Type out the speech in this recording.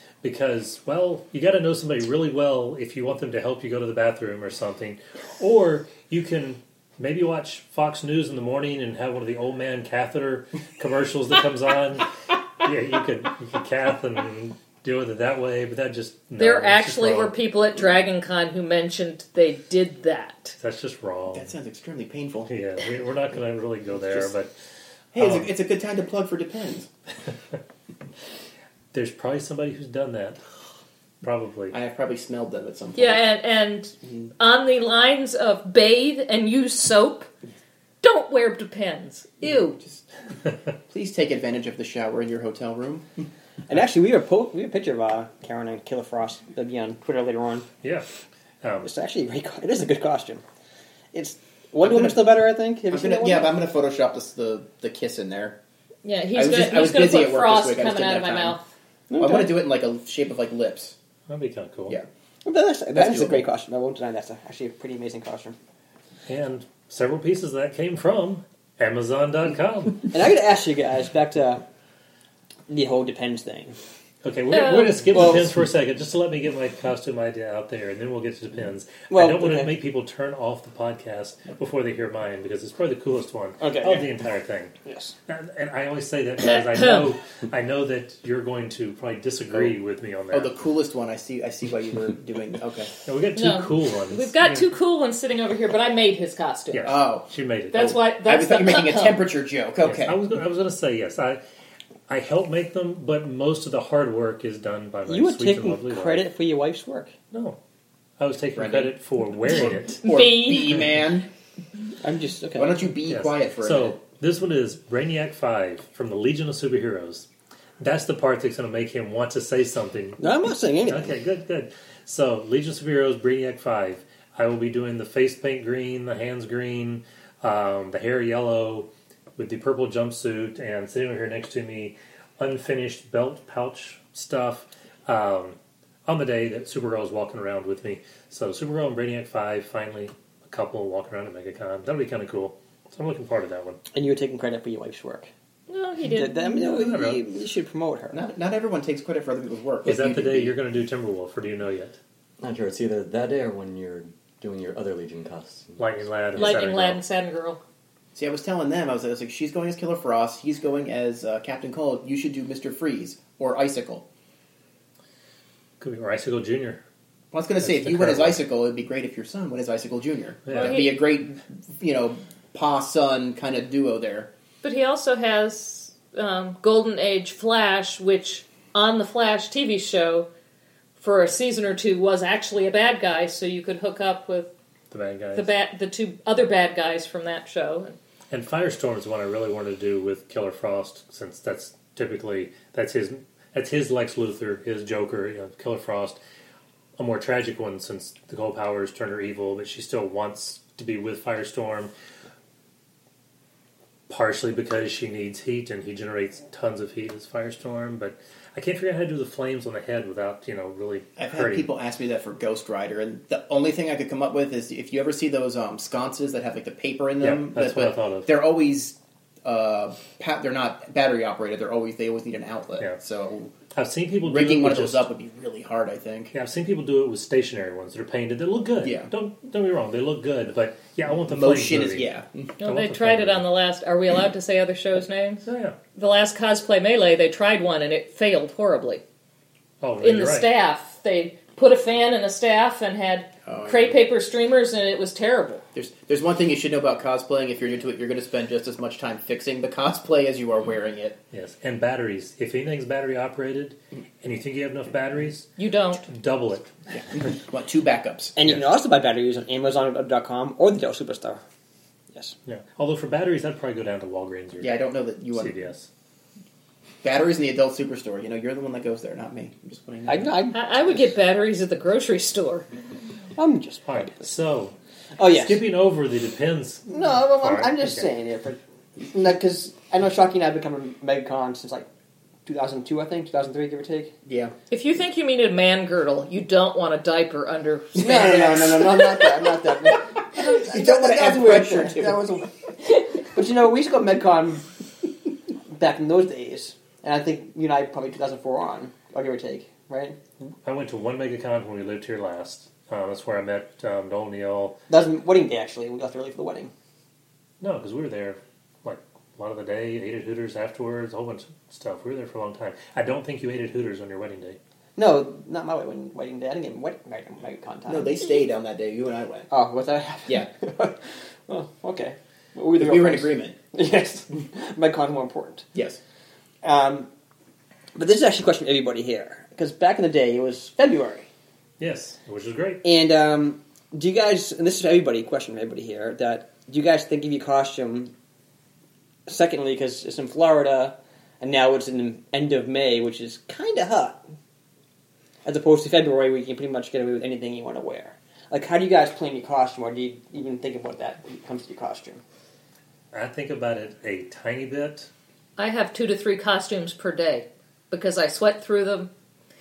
Because, well, you got to know somebody really well if you want them to help you go to the bathroom or something. Or you can maybe watch Fox News in the morning and have one of the old man catheter commercials that comes on. yeah, you could, you could cath and deal with it that way, but that just. No, there that's just actually wrong. were people at Dragon Con who mentioned they did that. That's just wrong. That sounds extremely painful. Hey, yeah, we, we're not going to really go there, Just- but it's, Um, a, it's a good time to plug for Depends. there's probably somebody who's done that. Probably. I have probably smelled them at some point. Yeah, and, Mm. and on the lines of bathe and use soap, don't wear depends. Mm. Ew. Just please take advantage of the shower in your hotel room. And actually, we have a, po- we have a picture of uh, Karen and Killer Frost. That'll be on Twitter later on. Yeah. Um, It's actually a great. Co- it is a good costume. It's Wonder Woman's still better, I think. Have you I'm seen gonna- that one? yeah, but I'm going to Photoshop this, the the kiss in there. Yeah, I he's was gonna, just- I was he's gonna busy put at work this frost week, I just coming didn't out of my have time. mouth. Okay. I want to do it in like a shape of like lips. that'd be kind of cool. Yeah. But That's, that's a doable. great costume. I won't deny that's a, actually a pretty amazing costume. And several pieces of that came from Amazon.com. And I gotta ask you guys back to the whole depends thing. okay, we're, we're going to skip Well- the pins for a second just to let me get my costume idea out there, and then we'll get to the pins. Well, I don't want to okay. make people turn off the podcast before they hear mine because it's probably the coolest one Okay. of the entire thing. Yes. And, and I always say that because I know I know that you're going to probably disagree with me on that. Oh, the coolest one. I see. I see why you were doing. Okay. No, we got two No. cool ones. We've got two cool ones sitting over here, but I made his costume. Yeah. Oh, She made it. That's Oh, why. I That's was thought you the were making a pop-up. temperature joke. yes. Okay. I was gonna, I was going to say yes. I I help make them, but most of the hard work is done by my you were sweet and taking lovely wife. credit for your wife's work. No, I was taking Brendan. credit for wearing it. Or Bee. bee man. I'm just okay. Why don't you be Yes. quiet for a so minute? this one is Brainiac Five from the Legion of Superheroes. That's the part that's going to make him want to say something no, I'm not saying anything. Okay, good, good. So, Legion of Superheroes Brainiac 5. I will be doing the face paint green, the hands green, um, the hair yellow, with the purple jumpsuit, and sitting over here next to me, unfinished belt pouch stuff um, on the day that Supergirl is walking around with me. So, Supergirl and Brainiac 5, finally, a couple walking around at MegaCon. That'll be kind of cool. So, I'm looking forward to that one. And you were taking credit for your wife's work. No, he That, didn't. that- I mean, No, no, no. you, you should promote her. Not, not everyone takes credit for other people's work. Is but that you the do day be. you're going to do Timberwolf, or do you know yet? Not sure, it's either that day or when you're doing your other Legion costume. Lightning Lad and Lightning Saturn Lad Girl. and Saturn Girl. See, I was telling them, I was, I was like, she's going as Killer Frost, he's going as uh, Captain Cold. You should do Mister Freeze or Icicle. Could be or Icicle Jr. Well, I was going to say, That's if the you went as current one. Icicle, it'd be great if your son went as Icicle Junior. Yeah. That'd be a great, you know, pa son kind of duo there. But he also has um, Golden Age Flash, which on the Flash TV show for a season or two was actually a bad guy, so you could hook up with The bad guys. the bat, the two other bad guys from that show. And Firestorm's the one I really wanted to do with Killer Frost, since that's typically that's his that's his Lex Luthor, his Joker, you know, Killer Frost. A more tragic one since the cold powers turn her evil, but she still wants to be with Firestorm. Partially because she needs heat and he generates tons of heat as Firestorm, but I can't figure out how to do the flames on the head without, you know, really I've had hurting. people ask me that for Ghost Rider, and the only thing I could come up with is if you ever see those um, sconces that have like the paper in them. Yeah, that's that- what I but thought of. They're always uh, pa- they're not battery operated. They're always they always need an outlet. Yeah. So I've seen people do it rigging one with of those just- up would be really hard. I think. Yeah, I've seen people do it with stationary ones. They're painted. They look good. Yeah. Don't don't be wrong. They look good, but yeah, I want the Motion flames is movie. yeah. I No, want they the tried flames it on the last. Are we allowed to say other shows' names? movie. Oh, yeah. The last cosplay melee, they tried one and it failed horribly. Oh, in you're the right. staff. They put a fan in a staff and had Oh, cray yeah. paper streamers, and it was terrible. There's there's one thing you should know about cosplaying. If you're into it, you're going to spend just as much time fixing the cosplay as you are wearing it. Yes, and batteries. If anything's battery operated, and you think you have enough batteries, You don't. double it. Want two backups? And you can also buy batteries on Amazon.com or the Dell Superstar. Yes. Yeah. Although for batteries, I'd probably go down to Walgreens or Yeah, I don't know that you want CVS. batteries in the adult superstore. You know, you're the one that goes there, not me. I'm just putting. I, that out. I, I, I would get batteries at the grocery store. I'm just. All right. So Oh, yes. skipping over the depends. No, I'm, All I'm, right, I'm just okay. saying it, but because I know Shocky and I've become a MegCon since like 2002, I think 2003, give or take. Yeah. If you think you need a man girdle, you don't want a diaper under. No, no, no, no, no, no, not that, not that. You don't want to That add was weird. pressure to. That was a- but you know, we used to go to MedCon back in those days, and I think you and I probably 2004 on, or give or take, right? I went to one MegaCon when we lived here last. Uh, that's where I met um, Noel Neal. That was wedding day actually. We left early for the wedding. No, because we were there like a lot of the day. Ate at Hooters afterwards. A whole bunch of stuff. We were there for a long time. I don't think you ate at Hooters on your wedding day. No, not my wedding, wedding day. I didn't get wedding MegCon time. No, they stayed on that day. You and I went. Oh, was that? Yeah. oh, okay. We we were in agreement. Yes, MedCon's more important. Yes. Um, but this is actually a question for everybody here because back in the day it was February, Yes, which is great. and um, do you guys? And this is for everybody question for everybody here that do you guys think of your costume? Secondly, because it's in Florida, and now it's in the end of May, which is kind of hot, as opposed to February, where you can pretty much get away with anything you want to wear. Like, how do you guys plan your costume, or do you even think about that when it comes to your costume? I think about it a tiny bit. I have two to three costumes per day because I sweat through them,